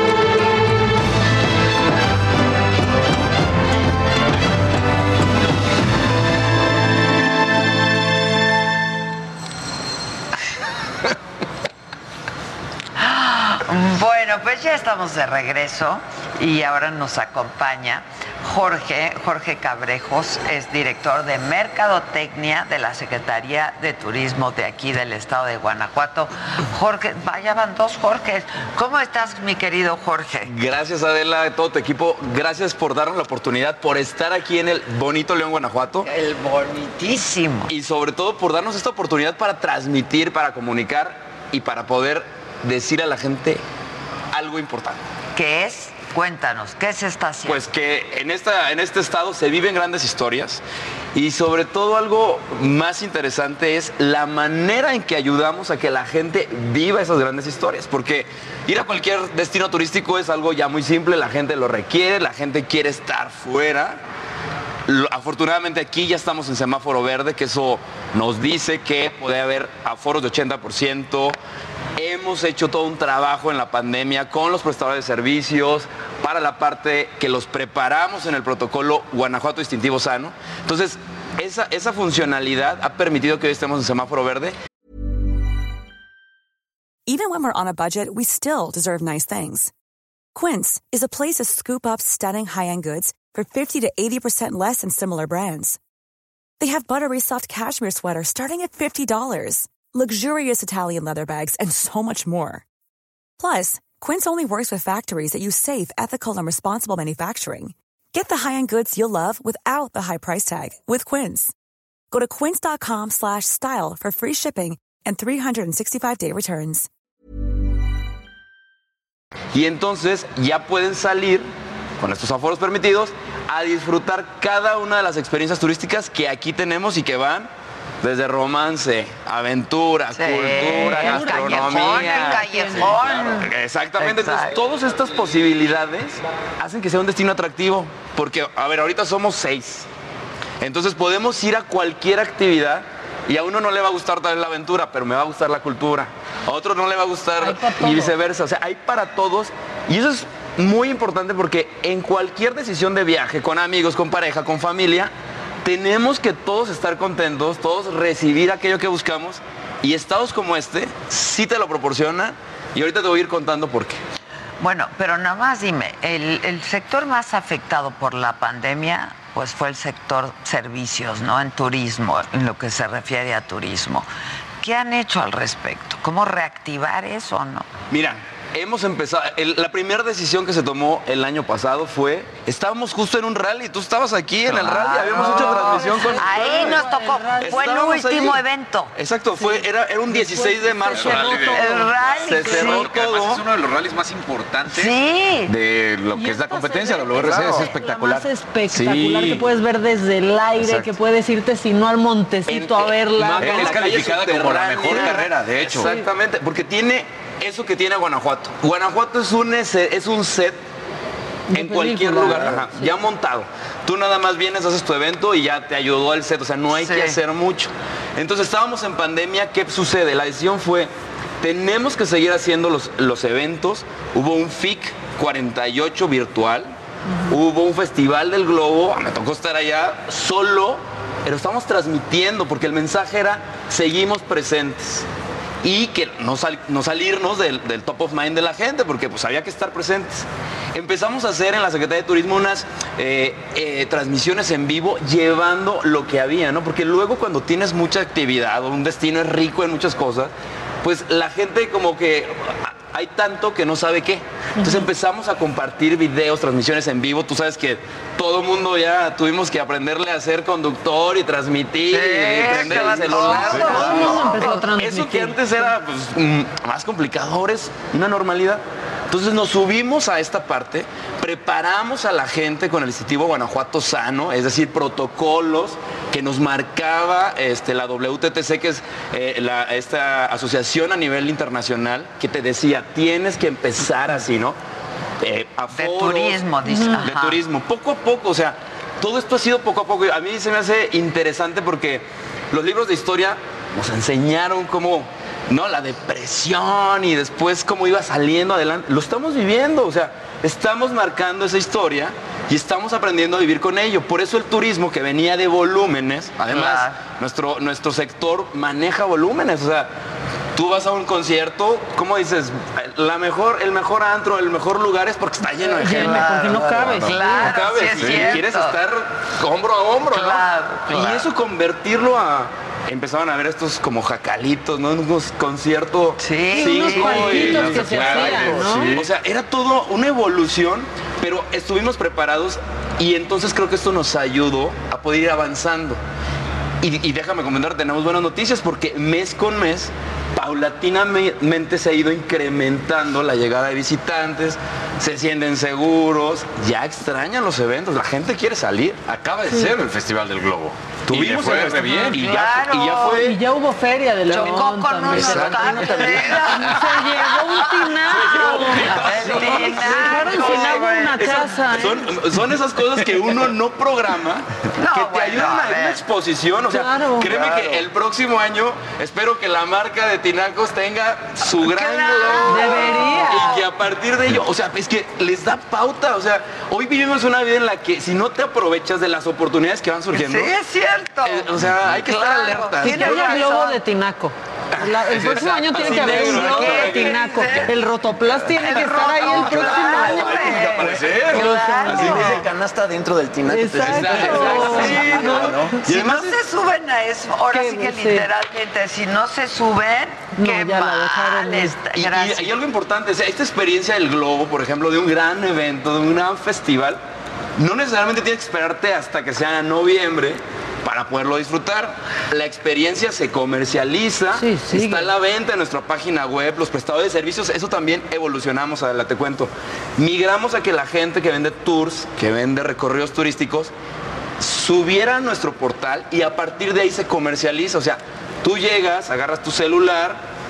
Pues ya estamos de regreso y ahora nos acompaña Jorge, Jorge Cabrejos, es director de Mercadotecnia de la Secretaría de Turismo de aquí del estado de Guanajuato. Jorge, vaya van dos Jorges. ¿Cómo estás, mi querido Jorge? Gracias Adela, a todo tu equipo. Gracias por darnos la oportunidad, por estar aquí en el bonito León, Guanajuato. El bonitísimo. Y sobre todo por darnos esta oportunidad para transmitir, para comunicar y para poder decir a la gente algo importante. ¿Qué es? Cuéntanos, ¿qué se está haciendo? Pues que en, esta, en este estado se viven grandes historias y sobre todo algo más interesante es la manera en que ayudamos a que la gente viva esas grandes historias. Porque ir a cualquier destino turístico es algo ya muy simple, la gente lo requiere, la gente quiere estar fuera. Afortunadamente aquí ya estamos en semáforo verde, que eso nos dice que puede haber aforos de 80%. Hemos hecho todo un trabajo en la pandemia con los prestadores de servicios para la parte que los preparamos en el protocolo Guanajuato Distintivo Sano. Entonces, esa, esa funcionalidad ha permitido que hoy estemos en semáforo verde Even when we're on a budget, we still deserve nice things. Quince is a place to scoop up stunning high-end goods for 50 to 80% less than similar brands. They have buttery soft cashmere sweaters starting at $50, luxurious Italian leather bags, and so much more. Plus, Quince only works with factories that use safe, ethical, and responsible manufacturing. Get the high-end goods you'll love without the high price tag with Quince. Go to quince.com slash style for free shipping and 365-day returns. Y entonces ya pueden salir con estos aforos permitidos a disfrutar cada una de las experiencias turísticas que aquí tenemos y que van desde romance, aventura, cultura, gastronomía. callejón, el callejón. Exactamente, entonces Exacto. todas estas posibilidades hacen que sea un destino atractivo, porque, a ver, ahorita somos seis, entonces podemos ir a cualquier actividad y a uno no le va a gustar tal vez la aventura, pero me va a gustar la cultura, a otro no le va a gustar y viceversa, o sea, hay para todos y eso es muy importante porque en cualquier decisión de viaje, con amigos, con pareja, con familia, tenemos que todos estar contentos, todos recibir aquello que buscamos y estados como este sí te lo proporcionan y ahorita te voy a ir contando por qué. Bueno, pero nada más dime, el, el sector más afectado por la pandemia, pues fue el sector servicios, ¿no? En turismo, en lo que se refiere a turismo. ¿Qué han hecho al respecto? ¿Cómo reactivar eso, no? Mira, hemos empezado, el- la primera decisión que se tomó el año pasado fue, estábamos justo en un rally, tú estabas aquí en el rally, habíamos hecho transmisión con... Ahí nos tocó, fue el último ahí. evento. Exacto, fue, era, era un 16 de marzo. cerró todo. El rally, Se cerró sí. todo. Es uno de los rallies más importantes Sí. de lo que es la competencia. WRC es espectacular. Más espectacular que puedes ver desde el aire, Exacto. que puedes irte si no al montecito a verla. Es la calificada como la mejor carrera, de hecho. Exactamente, porque tiene eso que tiene Guanajuato. Guanajuato es un, es un set en cualquier lugar, ya montado. Tú nada más vienes, haces tu evento y ya te ayudó el set, o sea, no hay Sí. que hacer mucho. Entonces estábamos en pandemia, ¿qué sucede? La decisión fue, tenemos que seguir haciendo los, los eventos. Hubo un FIC 48 virtual, hubo un festival del globo, me tocó estar allá solo, pero estamos transmitiendo porque el mensaje era, seguimos presentes y que no, sal- no salirnos del, top of mind de la gente, porque pues había que estar presentes. Empezamos a hacer en la Secretaría de Turismo unas eh, eh, transmisiones en vivo llevando lo que había, ¿no? Porque luego cuando tienes mucha actividad o un destino es rico en muchas cosas, pues la gente como que hay tanto que no sabe qué. Entonces empezamos a compartir videos, transmisiones en vivo. Tú sabes que todo mundo ya tuvimos que aprenderle a ser conductor y transmitir y prender el celular. Eso que antes era pues, mm, más complicado, ahora es una normalidad. Entonces nos subimos a esta parte, preparamos a la gente con el distintivo Guanajuato Sano, es decir, protocolos que nos marcaba este, la WTTC, que es eh, la- esta asociación a nivel internacional, que te decía, tienes que empezar así, ¿no? Eh, aforos, turismo, dice. De Ajá. turismo, poco a poco, o sea, todo esto ha sido poco a poco. A mí se me hace interesante porque los libros de historia nos enseñaron cómo, ¿no? La depresión y después cómo iba saliendo adelante. Lo estamos viviendo, o sea, estamos marcando esa historia y estamos aprendiendo a vivir con ello. Por eso el turismo que venía de volúmenes, además, nuestro, nuestro sector maneja volúmenes, o sea, Tú vas a un concierto, ¿cómo dices? La mejor, el mejor antro, el mejor lugar es porque está lleno de gente. Porque no cabes. Claro, no cabes. sí es y quieres estar hombro a hombro. Y eso convertirlo a empezaban a ver estos como jacalitos, ¿no? Unos conciertos Sí, cinco unos y- que se hacían, ¿no? sí. O sea, era todo una evolución, pero estuvimos preparados y entonces creo que esto nos ayudó a poder ir avanzando. Y, y déjame comentar, tenemos buenas noticias porque mes con mes, paulatinamente se ha ido incrementando la llegada de visitantes, se sienten seguros, ya extrañan los eventos, la gente quiere salir. Acaba de ser el Festival del Globo. Tuvimos y le fue el- bien. y ya, y ya fue Y ya hubo feria de León Chocó con también. unos. Se llevó un tinaco. Dejaron sin agua una casa. ¿eh? son, son esas cosas que uno no programa, No, que te bueno, ayudan a una exposición. O sea, Claro. créeme Claro. que el próximo año espero que la marca de Tinacos tenga su gran. Debería. Y que a partir de ello, o sea, es que les da pauta. O sea, hoy vivimos una vida en la que si no te aprovechas de las oportunidades que van surgiendo, Sí, es cierto. Eh, o sea, hay que estar Claro. alerta. Tiene razón. globo de tinaco. La- el próximo año tiene Así que haber un globo de tinaco. El rotoplas tiene que estar ahí el próximo claro, año. hombre. que aparecer. Claro. Así dice canasta dentro del tinaco. Exacto. Sí, no, ¿no? Y Si no se suben a eso, ahora sí que literalmente, si no se suben, No, qué ya mal está. Y, y- y algo importante, o sea, esta experiencia del globo, por ejemplo, de un gran evento, de un gran festival, no necesariamente tienes que esperarte hasta que sea noviembre para poderlo disfrutar. La experiencia se comercializa, Sí, está a la venta en nuestra página web, los prestadores de servicios, eso también evolucionamos, adelante te cuento. Migramos a que la gente que vende tours, que vende recorridos turísticos, subiera a nuestro portal y a partir de ahí se comercializa. O sea, tú llegas, agarras tu celular,